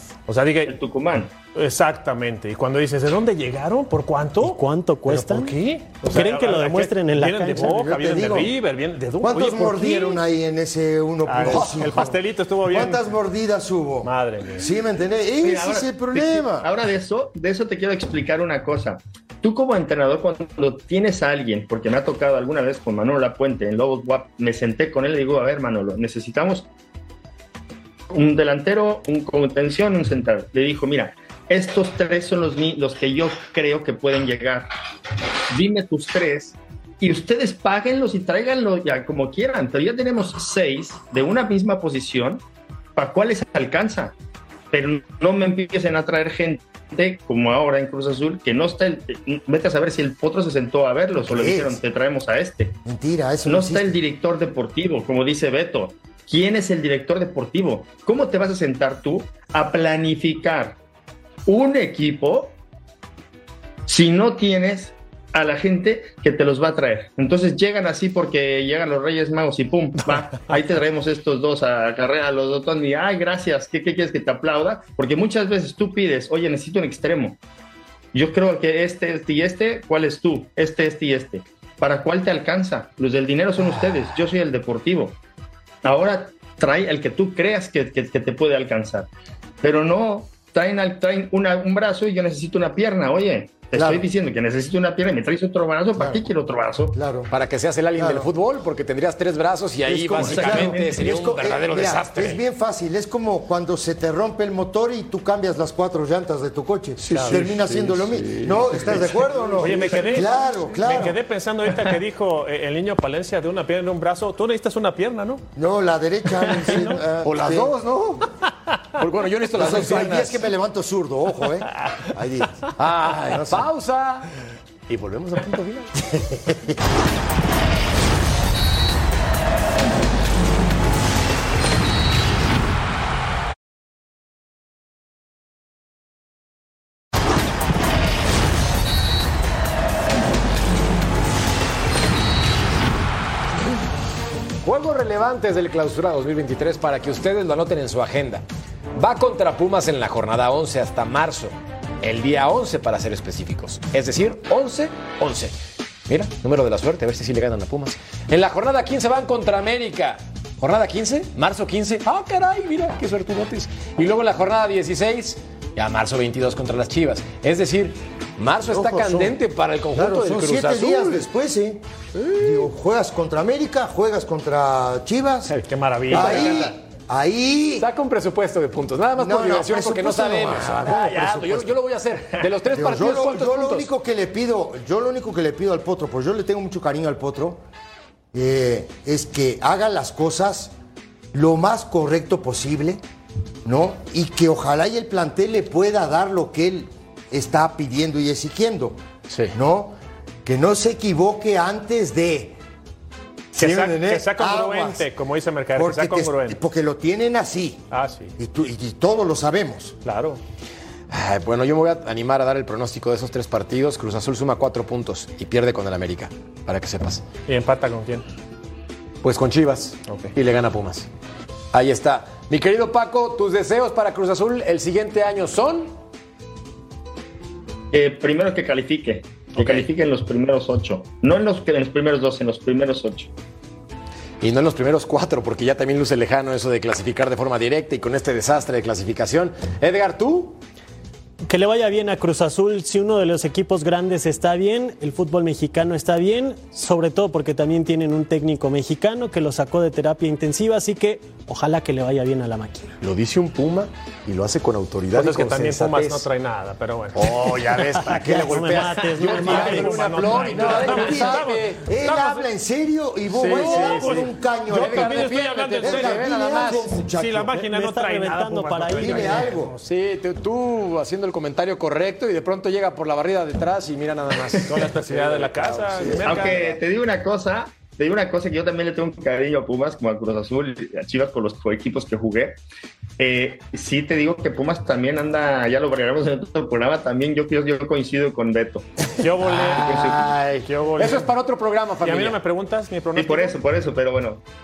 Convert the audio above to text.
O sea, dije. El Tucumán. Exactamente. Y cuando dices, ¿de dónde llegaron? ¿Por cuánto? ¿Cuánto cuesta? ¿Por qué? ¿Creen que lo demuestren en la vienen cancha? de Boca, vienen de River, vienen de ¿Cuántos mordieron ahí en ese 1.5? el pastelito estuvo bien. ¿Cuántas mordidas hubo? Madre mía. Sí, ¿me entendés? Ese es el problema. ahora de eso, de eso te quiero explicar una cosa. Tú como entrenador, cuando tienes a alguien, porque me ha tocado alguna vez con Manolo Lapuente en Lobos WAP, me senté con él y digo, a ver Manolo, necesitamos un delantero, un contención, un central. Le dijo, mira, estos tres son los, los que yo creo que pueden llegar. Dime tus tres y ustedes páguenlos y tráiganlo ya como quieran. Pero ya tenemos seis de una misma posición, ¿para cuáles alcanza? Pero no me empiecen a traer gente como ahora en Cruz Azul, que no está el. Vete a saber si el Potro se sentó a verlos o le dijeron, te traemos a este. Mentira, eso no, no está el director deportivo, como dice Beto. ¿Quién es el director deportivo? ¿Cómo te vas a sentar tú a planificar un equipo si no tienes a la gente que te los va a traer? Entonces llegan así porque llegan los Reyes Magos y pum, va, ahí te traemos estos dos a carrera, los dos, y ay, gracias, ¿qué, quieres que te aplauda? Porque muchas veces tú pides, oye, necesito un extremo. Yo creo que este, este y este, ¿cuál es tú? Este, este y este. ¿Para cuál te alcanza? Los del dinero son ustedes, yo soy el deportivo. Ahora trae el que tú creas que, te puede alcanzar. Pero no, traen, traen un brazo y yo necesito una pierna. Oye, te estoy diciendo que necesito una pierna y me traes otro brazo. ¿Para qué quiero otro brazo? Claro. Para que seas el alguien del fútbol, porque tendrías tres brazos y ahí básicamente sería un verdadero desastre. Es bien fácil. Es como cuando se te rompe el motor y tú cambias las cuatro llantas de tu coche. Termina siendo lo mismo. ¿No? ¿Estás de acuerdo o no? Oye, me quedé, claro, claro. Me quedé pensando ahorita que dijo eh, el niño Palencia de una pierna y un brazo. Tú necesitas una pierna, ¿no? No, la derecha. Ah, o las dos, ¿no? Porque, bueno, yo necesito las, dos. Hay días que me levanto zurdo, ojo, ¿eh? Hay días. Ay, pausa. Y volvemos a punto final. Juegos relevantes del clausura 2023 para que ustedes lo anoten en su agenda. Va contra Pumas en la jornada 11 hasta marzo el día 11 para ser específicos. Es decir, 11, 11. Mira, número de la suerte, a ver si sí le ganan a Pumas. En la jornada 15 van contra América. Jornada 15, marzo 15. Ah, caray, mira, qué suertudotes. Y luego en la jornada 16, ya marzo 22 contra las Chivas. Es decir, marzo está candente para el conjunto del son Cruz siete Azul. días después, ¿eh? Digo, juegas contra América, juegas contra Chivas. qué maravilla. Ahí Ahí. Saca un presupuesto de puntos. Nada más por diversión porque no sabemos. yo, lo voy a hacer. De los tres partidos, yo, lo, único que le pido, yo lo único que le pido al Potro, pues yo le tengo mucho cariño al Potro, eh, es que haga las cosas lo más correcto posible, ¿no? Y que ojalá y el plantel le pueda dar lo que él está pidiendo y exigiendo, ¿no? Que no se equivoque antes de Que sea, que sea congruente, Aguas. como dice Mercader, que Porque, sea te- congruente. porque lo tienen así. Ah, sí, Y, tú- y- y todos lo sabemos. claro. Ay, bueno, yo me voy a animar a dar el pronóstico de esos tres partidos. Cruz Azul suma cuatro puntos y pierde con el América, para que sepas. ¿Y empata con quién? Pues con Chivas Ok. y le gana Pumas. Ahí está. Mi querido Paco, tus deseos para Cruz Azul el siguiente año son. Eh, primero que califique, que Ok. califique en los primeros ocho. No en los, en los primeros dos, en los primeros ocho. Y no en los primeros cuatro, porque ya también luce lejano eso de clasificar de forma directa y con este desastre de clasificación. Edgar, ¿tú? Que le vaya bien a Cruz Azul. Si uno de los equipos grandes está bien, el fútbol mexicano está bien, sobre todo porque también tienen un técnico mexicano que lo sacó de terapia intensiva, así que ojalá que le vaya bien a la máquina. Lo dice un Puma y lo hace con autoridad. Pues y es que también Pumas no trae nada, pero bueno. Oh, ya ves, ¿para qué le No me golpeas? mates, no me mates. una No, flor y no, no, no, no, no, no no, sabe. Él habla en serio y vos sí. un caño. Yo también estoy hablando en serio. muchacho. Si la máquina no está trae nada, para nada. algo. Sí, tú, tú haciendo el comentario correcto y de pronto llega por la barrida detrás y mira nada más. Con la especialidad de la casa. Aunque te digo una cosa, te digo una cosa que yo también le tengo un cariño a Pumas, como a Cruz Azul, y a Chivas por los equipos que jugué. Eh, sí te digo que Pumas también anda, ya lo veremos en otro programa, también yo, yo, yo coincido con Beto. Yo volé. Ay, Yo volé. Eso es para otro programa, Y a familia. mí no me preguntas mi pronóstico. por eso, por eso, pero bueno,